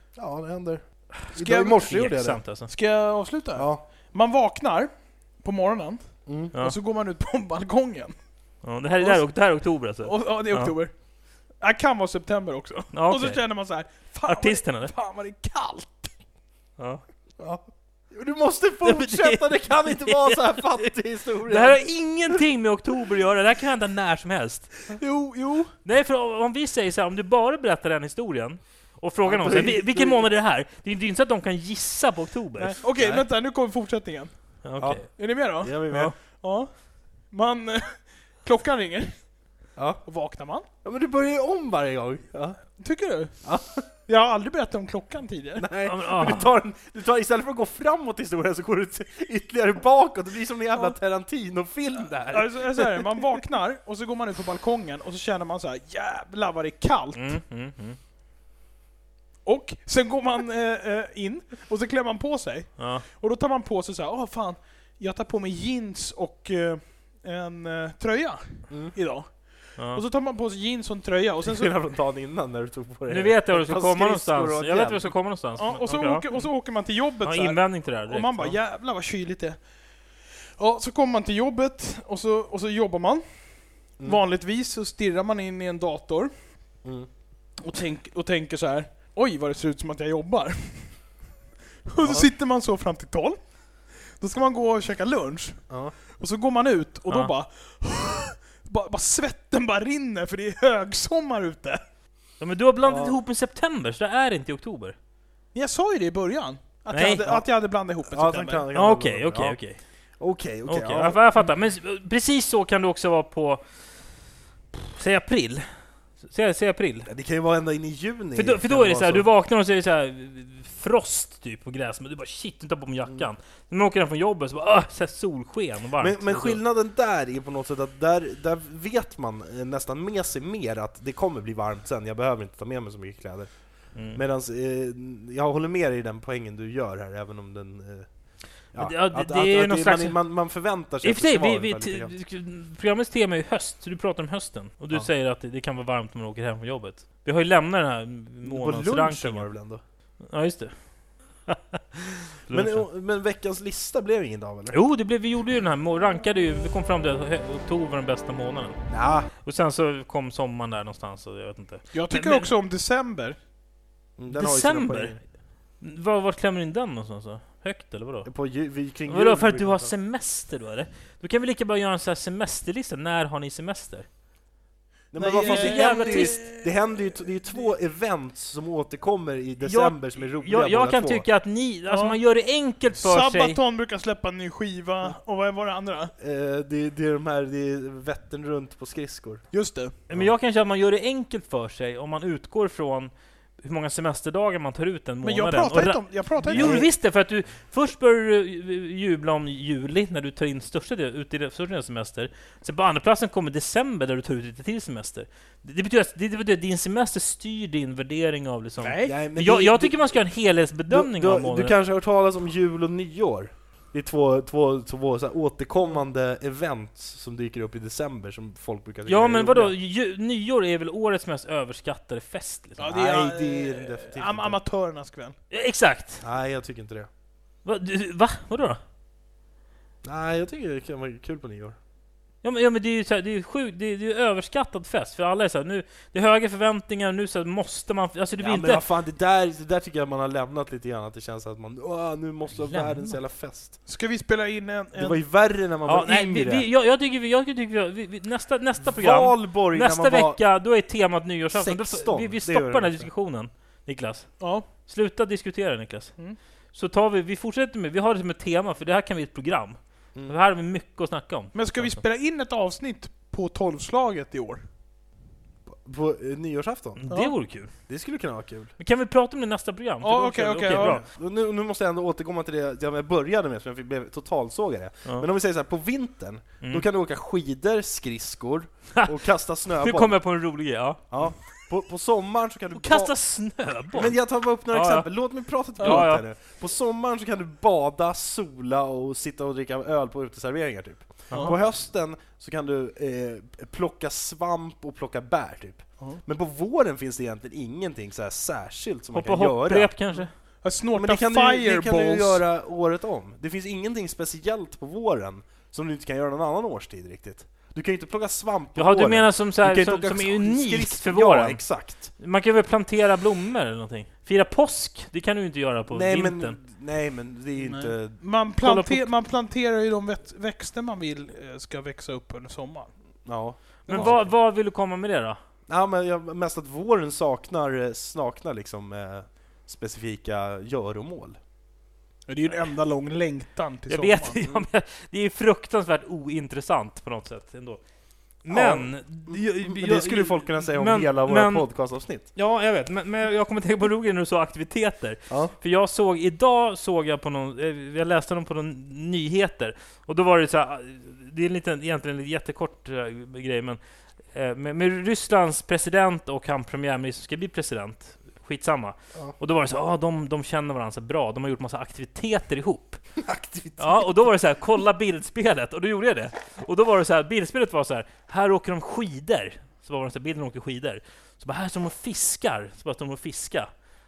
Ja, det händer. Ska Idag, I jag- morse gjorde jag det. Tveksamt alltså. Ska jag avsluta? Ja. Man vaknar på morgonen Mm. Ja. och så går man ut på balkongen. Ja, det, här, är- det, här, är- det här är oktober alltså. Och, ja, det är Ja. oktober. Det kan vara september också. Ja, Och så okej. känner man så här: fan, vad det, Artisten eller? fan vad det är kallt. Ja. Ja. Du måste fortsätta, det kan inte vara så här fattig historia! Det här har ingenting med oktober att göra, det här kan hända när som helst. Jo, jo. Nej, för om om vi säger så här, om du bara berättar den historien och frågar Ja, någon då så är här, det- "Vil- vilken månad är det här? Det är inte så att de kan gissa på oktober. Nej. Okej, Nej. vänta, nu kommer fortsättningen. Ja, okej. Är ni med då? Jag Ja. Ja. Man... Klockan ringer. Ja. Och vaknar man. ja, men du börjar ju om varje gång. Ja. Tycker du? Ja. Jag har aldrig berättat om klockan tidigare. Nej, Ja, men, men ah. du tar, en- du tar, istället för att gå framåt i historien så går du t- ytterligare bakåt, det blir som en jävla Ja. Tarantino-film där. Alltså, så här, man vaknar och så går man ut på balkongen och så känner man så här jävlar vad det är kallt. Mm, mm, mm. Och sen går man eh, eh, in och så klär man på sig. Ja. Och då tar man på sig så här, åh fan, jag tar på mig jeans och eh, en eh, tröja Mm. idag. Ja. Och så tar man på sig jeans och en tröja och sen så, Skillnad från dagen innan när du tog på dig Nu vet jag var du ska Fast komma skridskor någonstans. och Jag vet var du hjälm. ska komma någonstans. ja, och så, Okej, ja. åker, och så åker man till jobbet Jag har så här. invändning till det här direkt. Och man bara ja. jävlar vad kyligt det är. Ja, så kommer man till jobbet och så, och så jobbar man. Mm. Vanligtvis så stirrar man in i en dator och, tänk, och tänker så här. Oj vad det ser ut som att jag jobbar. Och så Ja. sitter man så fram till 12. Då ska man gå och käka lunch. Ja. Och så går man ut och då Ja. bara, bara... Bara svetten bara rinner för det är högsommar ute. Ja, men du har blandat Ja. ihop med september, så det är inte i oktober. Men Jag sa ju det i början. Att, jag Nej. hade, att jag hade blandat ihop med Ja, den september. kan- den kan- Ja, Okej, okej, ja. okej. Okej, okej. Okej, ja. jag, jag fattar. Men s- precis så kan du också vara på... Säg april. Säg, säg april. Det kan ju vara ända in i juni. För då, för då kan är det vara så här, du vaknar och så är det så här frost typ på gräs, men du bara shit, du tar på mig jackan. När man åker hem från jobbet så bara ah, så här solsken och varmt. Men, men skillnaden där är på något sätt att där, där vet man eh, nästan med sig mer att det kommer bli varmt sen, jag behöver inte ta med mig så mycket kläder. Mm. Medan eh, jag håller med dig i den poängen du gör här, även om den... Eh, Men det- ja, det- det är ju någon man- slags- man, man förväntar sig I och för sig, vi, vi, ungefär lite grann. t- programmets tema är ju höst, så du pratar om hösten. Och du Ja. säger att det, det kan vara varmt när man åker hem från jobbet. Vi har ju lämnat den här På lunchen var det månadsrankingen. väl ändå? Ja, just det. Men, Lunchen. o- men veckans lista blev ingen av eller? Jo, det blev, vi gjorde ju den här, må- rankade ju, vi kom fram till att hö- oktober var den bästa månaden. Nja. Och sen så kom sommaren där någonstans, och jag vet inte. Jag tycker Men- men- också om december. mm, Den Har ju December? sina Var, vart klämmer du in den någonstans då? Högt eller vadå? poäng. på ju, vi, kring Vadå, jul för att brukar du vi har ta- semester då eller? Då kan vi lika bra göra en sån här semesterlista, när har ni semester? Nej, Nej, men vad fan, eh, det, jävla händer ju, trist. det händer ju, t- det är ju två event som återkommer i december som är roliga Jag, jag båda kan två. tycka att ni, alltså Ja. man gör det enkelt för sig. Sabaton brukar släppa en ny skiva, och vad var det andra? Eh, det, det är de här, det är Vättern runt på skridskor. Just det. Men jag kan känna att man gör det enkelt för sig om man utgår från hur många semesterdagar man tar ut den Men månaden. jag och pratar ra- inte om... Jag pratar inte Jo om... Nej. visst det, för att du först börjar du eh, jubla om juli när du tar in största del, ut i det- största delen av semester. Sen på andra platsen kommer december där du tar ut lite till semester. Det, det, betyder, att, det, det betyder att din semester styr din värdering av liksom... Nej. Nej, men jag, det- jag det- tycker man ska göra en helhetsbedömning du, av du, månaden. du kanske har hört talas om jul och nyår? Det är två, två, två så här återkommande event som dyker upp i december som folk brukar tycka Ja är men roliga. vadå, ju, nyår är väl årets mest överskattade fest liksom. Ja, det är, Nej, det är det definitivt am- inte. Amatörernas kväll. Eh, Exakt! Nej, jag tycker inte det. Va? Du, va? Vadå då? Nej, jag tycker det kan vara kul på nyår. Ja men, ja, men det är ju så här, det är ju sjukt, det är, det är ju överskattad fest för alla är såhär nu, det är höga förväntningar, nu så här, måste man, alltså det blir ja, inte... men vad fan, det där, det där tycker jag man har lämnat lite grann, att det känns att man Åh, nu måste ha Lämnat? världens jävla fest. Ska vi spela in en... Det en var ju värre när man Ja, var nej, vi, yngre. vi, jag, jag tycker vi, jag tycker vi, vi, vi nästa, nästa program, Valborg nästa när man var... vecka, då är temat nyårsafton. Då- 16, vi, vi det stoppar gör den här det. diskussionen, Niklas. ja. Sluta diskutera Niklas. Mm. Så tar vi, vi fortsätter med, vi har det som ett tema, för det här kan vi i ett program. Mm. Det här har vi mycket att snacka om. Men ska vi spela in ett avsnitt på tolvslaget i år? På eh, nyårsafton? Det vore kul. Det skulle kunna vara kul. Men kan vi prata om det i nästa program? För Ja, då okej, kör vi. okej, bra. Och Nu, nu måste jag ändå återkomma till det jag började med, som jag fick- blev totalsågare. Ja. Men om vi säger så här, på vintern, Mm. då kan du åka skidor, skridskor och kasta snöboll. Nu kommer jag på en rolig grej, ja. ja. på, på sommaren så kan du... Och ba- kasta snöboll! Men jag tar bara upp några Ja, ja. exempel, låt mig prata till Ja, punkt ja. här nu. På sommaren så kan du bada, sola och sitta och dricka öl på uteserveringar typ. Ja. På hösten så kan du eh, plocka svamp och plocka bär typ. Ja. Men på våren finns det egentligen ingenting så här särskilt som Hoppa man kan göra. hopprep kanske? Att Ja, snorta Men det kan, du, det fireballs? kan du ju göra året om. Det finns ingenting speciellt på våren som du inte kan göra någon annan årstid riktigt. Du kan ju inte plocka svamp på Jaha, du våren. menar som, så Du kan här, inte som, åka som är sk- unikt skridsk- för Ja, våren? exakt. Man kan väl plantera blommor eller någonting? Fira påsk, det kan du ju inte göra på Nej vintern. men, nej men det är ju Nej. inte... Man, Kolla plante man planterar ju de växt- växter man vill eh, ska växa upp under sommaren. Ja. Men Ja. vad, vad vill du komma med det då? Ja, men jag, mest att våren saknar, eh, saknar liksom eh, specifika göromål. Det är ju en enda lång längtan till Jag sommaren. vet, ja, men det är fruktansvärt ointressant på något sätt ändå. Men... jag- Men jag- det skulle folk kunna säga om men- hela våra men- podcastavsnitt. Ja, jag vet. Men, men jag kommer tänka på Roger när du sa aktiviteter. Ja. För jag såg, idag såg jag på någon, eh, jag läste någon på någon nyheter. Och då var det så här, eh, det är en liten, egentligen en jättekort eh, grej, men eh, med, med Rysslands president och han premiärminister som ska bli president, skitsamma. Ja. Och då var det så här, ah, de, de känner varandra så bra, de har gjort massa aktiviteter ihop. Ja, och då var det så här, kolla bildspelet, och då gjorde jag det. Och då var det så här, bildspelet var så här, här åker de skidor. Så var det så här, bilden åker skidor. Så bara, här står de och fiskar. Så bara står de och fiska.